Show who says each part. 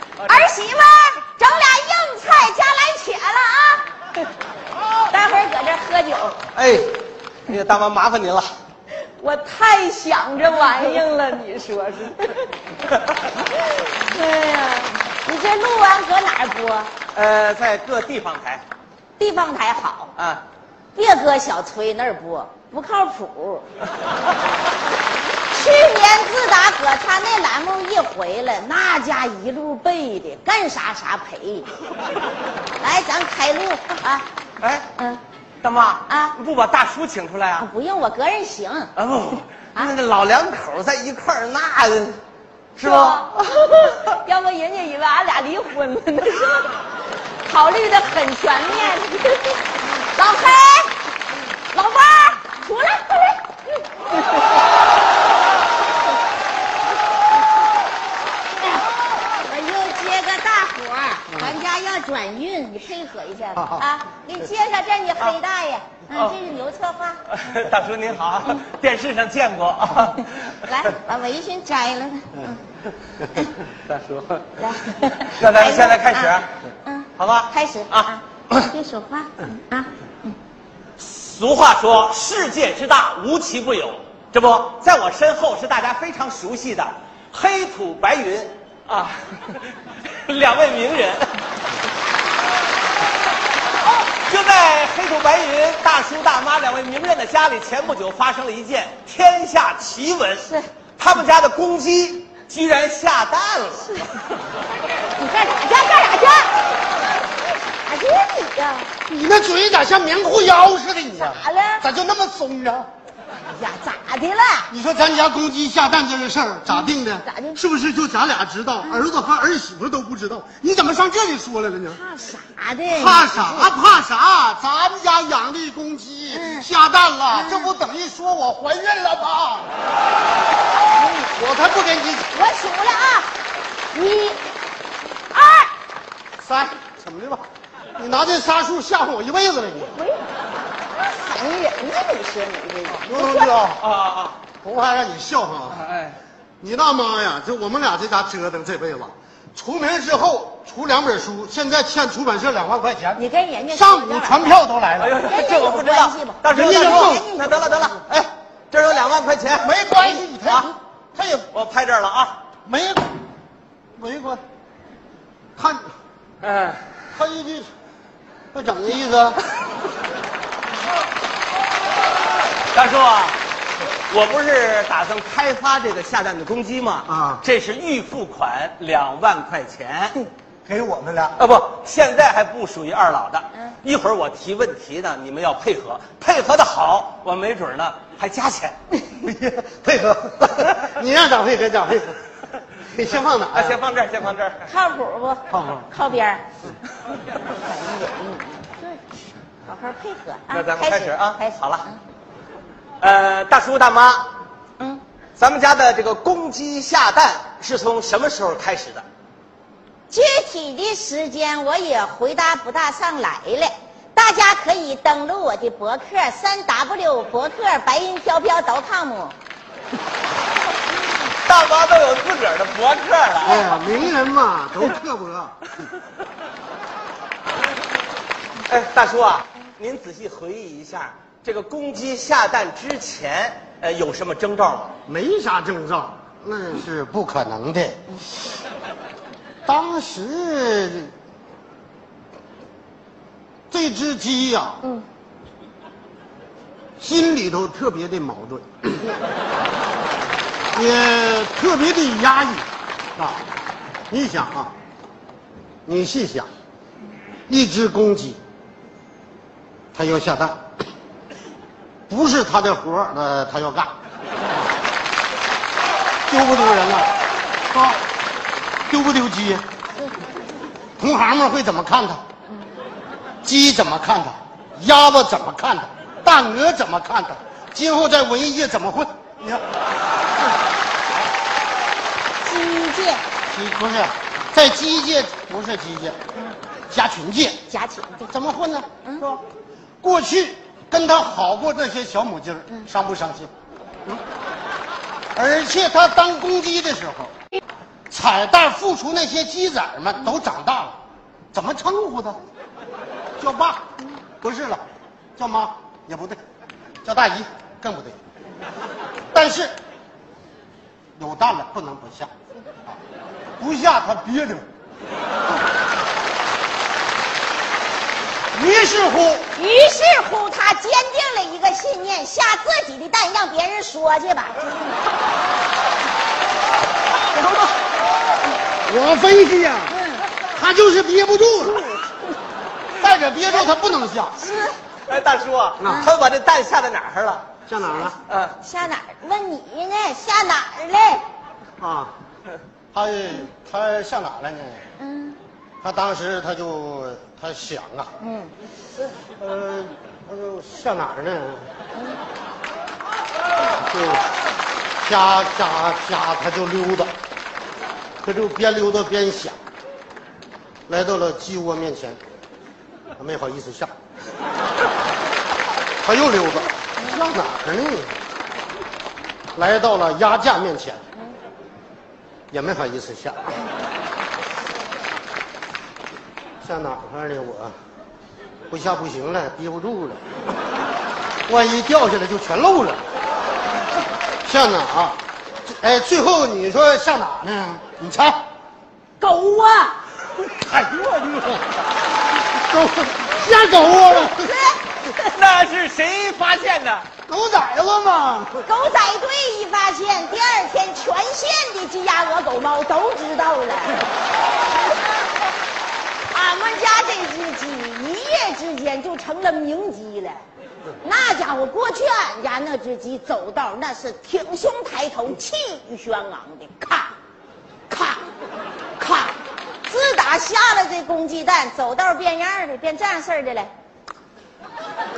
Speaker 1: 儿媳妇儿整俩硬菜加蓝茄了啊！ 待会儿搁这喝酒，
Speaker 2: 哎，那个大妈麻烦您了。
Speaker 1: 我太想这玩意儿了，你说是？ 哎呀，你这录完搁哪儿播？
Speaker 2: 呃，在各地方台
Speaker 1: 地方台好，
Speaker 2: 啊，
Speaker 1: 别搁小崔那儿播，不靠谱。去年自打搁他那栏目一回来，那家一路背的，干啥啥赔。来，咱开录啊，
Speaker 2: 哎，
Speaker 1: 嗯、
Speaker 2: 大妈
Speaker 1: 啊
Speaker 2: 你不把大叔请出来啊？
Speaker 1: 不用我个人行，
Speaker 2: 啊不不，那那老两口在一块儿，那是吧
Speaker 1: 吧？？ 要不人家以为俺俩离婚了呢， 是吧考虑的很全面。老黑，老八，出来，快来。我又接个大活儿，咱家要转运，你配合一下子
Speaker 2: 好好
Speaker 1: 啊！给你介绍，这是你黑大爷，嗯，这是牛策划。
Speaker 2: 大叔您好，电视上见过。
Speaker 1: 来，把围裙摘了呢。嗯
Speaker 2: 大叔，
Speaker 1: 来，
Speaker 2: 那咱们现在开始
Speaker 1: 啊嗯，
Speaker 2: 好吧？
Speaker 1: 开始
Speaker 2: 啊
Speaker 1: 啊！ 别说话啊！
Speaker 2: 俗话说，世界之大，无奇不有。这不，在我身后是大家非常熟悉的黑土白云啊， 两位名人。就在黑土白云大叔大妈两位名人的家里，前不久发生了一件天下奇闻，
Speaker 1: 是
Speaker 2: 他们家的公鸡居然下蛋了。
Speaker 1: 你干啥去？干啥去？哎咋去你呀？
Speaker 3: 你那嘴咋像棉裤腰似的？你呀
Speaker 1: 咋了
Speaker 3: 咋就那么松着？
Speaker 1: 哎呀，咋的了？
Speaker 3: 你说咱家公鸡下蛋这个事儿咋定的？
Speaker 1: 咋定嗯
Speaker 3: 是不是就咱俩知道，儿子和儿媳妇都不知道？你怎么上这里说来了呢？
Speaker 1: 怕啊啥的？
Speaker 3: 怕啥怕啥？咱们家养的公鸡
Speaker 1: 嗯
Speaker 3: 下蛋了，这不等于说我怀孕了吗？
Speaker 1: 嗯
Speaker 3: 我才不跟你
Speaker 1: 我数了啊，一、二，
Speaker 3: 三什么的吧？你拿这仨数吓唬我一辈子了，你
Speaker 1: 喂，狠人呐！你说你这个，
Speaker 3: 刘同志啊，
Speaker 2: 啊啊！
Speaker 3: 不怕让你笑话啊。
Speaker 2: 哎，
Speaker 3: 你大妈呀，这我们俩这家折腾这辈子，出名之后出两本书，现在欠出版社两万块钱，
Speaker 1: 你跟人家
Speaker 3: 上午传票都来
Speaker 2: 哎呦
Speaker 3: 了，，
Speaker 2: 这我不知道。大叔，大叔，那得了得了，哎，这儿有两万块钱，
Speaker 3: 没关系，
Speaker 1: 哎
Speaker 3: 他也、
Speaker 2: 啊
Speaker 3: 他也
Speaker 2: 我拍这儿了啊。
Speaker 3: 没没关，他
Speaker 2: 嗯，
Speaker 3: 他一句，那怎么意 思啊？
Speaker 2: 大叔啊，我不是打算开发这个下蛋的公鸡吗？
Speaker 3: 啊
Speaker 2: 这是预付款两万块钱。
Speaker 3: 给我们俩
Speaker 2: 啊不，现在还不属于二老的。
Speaker 1: 嗯
Speaker 2: 一会儿我提问题呢，你们要配合，配合的好，我没准儿呢还加 钱。
Speaker 3: 配合，你让长配合长配合，你先放哪儿
Speaker 2: 啊，
Speaker 3: 呀？
Speaker 2: 先放这儿，先放这儿。
Speaker 1: 靠谱不？
Speaker 3: 靠谱
Speaker 1: 靠边 儿。嗯对，好好配合啊！
Speaker 2: 那咱们开始啊
Speaker 1: 开始
Speaker 2: 好了呃，大叔大妈，
Speaker 1: 嗯，
Speaker 2: 咱们家的这个公鸡下蛋是从什么时候开始的？
Speaker 1: 具体的时间我也回答不大上来了，大家可以登录我的博客三 W 博客白云飘飘 .com。
Speaker 2: 大妈都有自个儿的博客了。
Speaker 3: 哎呀，名人嘛都刻薄。
Speaker 2: 哎，大叔啊，您仔细回忆一下，这个公鸡下蛋之前，呃，有什么征兆吗？
Speaker 3: 没啥征兆，那是不可能的。当时这只鸡呀、
Speaker 1: 嗯，
Speaker 3: 心里头特别的矛盾， 也特别的压抑啊。你想啊，你细想，一只公鸡，它要下蛋，不是它的活儿，呃，它要干，丢不丢人了？啊，丢不丢鸡？同行们会怎么看它？鸡怎么看它？鸭子怎么看它？大鹅怎么看它？今后在文艺界怎么混？你看，
Speaker 1: 机界
Speaker 3: 鸡不是在鸡界，不是鸡界，家禽界
Speaker 1: 假请
Speaker 3: 怎么混呢？
Speaker 1: 嗯
Speaker 3: 是吧？过去跟他好过这些小母鸡儿，伤不伤心？嗯而且他当公鸡的时候，彩蛋复出那些鸡仔儿们都长大了，怎么称呼他？叫爸，不是了，叫妈也不对，叫大姨更不对。但是有蛋了不能不下，啊不下他憋着。于是乎，
Speaker 1: 于是乎，他坚定了一个信念：下自己的蛋，让别人说去吧。
Speaker 3: 我分析呀、他就是憋不住 了，再者憋住他不能下，
Speaker 2: 哎，大叔啊，
Speaker 3: 啊
Speaker 2: 他们把这蛋下在哪儿了？
Speaker 3: 下哪儿了？
Speaker 2: 嗯、
Speaker 1: 下哪儿？问你呢？下哪儿嘞？
Speaker 3: 啊，他他下哪儿了呢？
Speaker 1: 嗯
Speaker 3: 他当时他就他想啊，
Speaker 1: 嗯，
Speaker 3: 呃，他就下哪儿呢？就瞎瞎瞎，他就溜达，他就边溜达边想，来到了鸡窝面前，他没好意思下，他又溜达，下哪儿呢？来到了鸭架面前，也没好意思下，下哪儿了呢？我啊不下不行了，憋不住了，万一掉下来就全漏了。下哪儿啊？哎，最后你说下哪儿呢？你猜？
Speaker 1: 狗啊窝。
Speaker 3: 哎呦我的妈！狗下狗啊窝了，
Speaker 2: 那是谁发现的？
Speaker 3: 狗崽子嘛！
Speaker 1: 狗仔队一发现，第二天全县的鸡鸭鹅狗猫都知道了。俺们家这只鸡一夜之间就成了名鸡了。那家伙，过去俺家那只鸡走道那是挺胸抬头、气宇轩昂的，咔，咔，咔。自打下了这公鸡蛋，走道变样儿的，变这样式儿的了。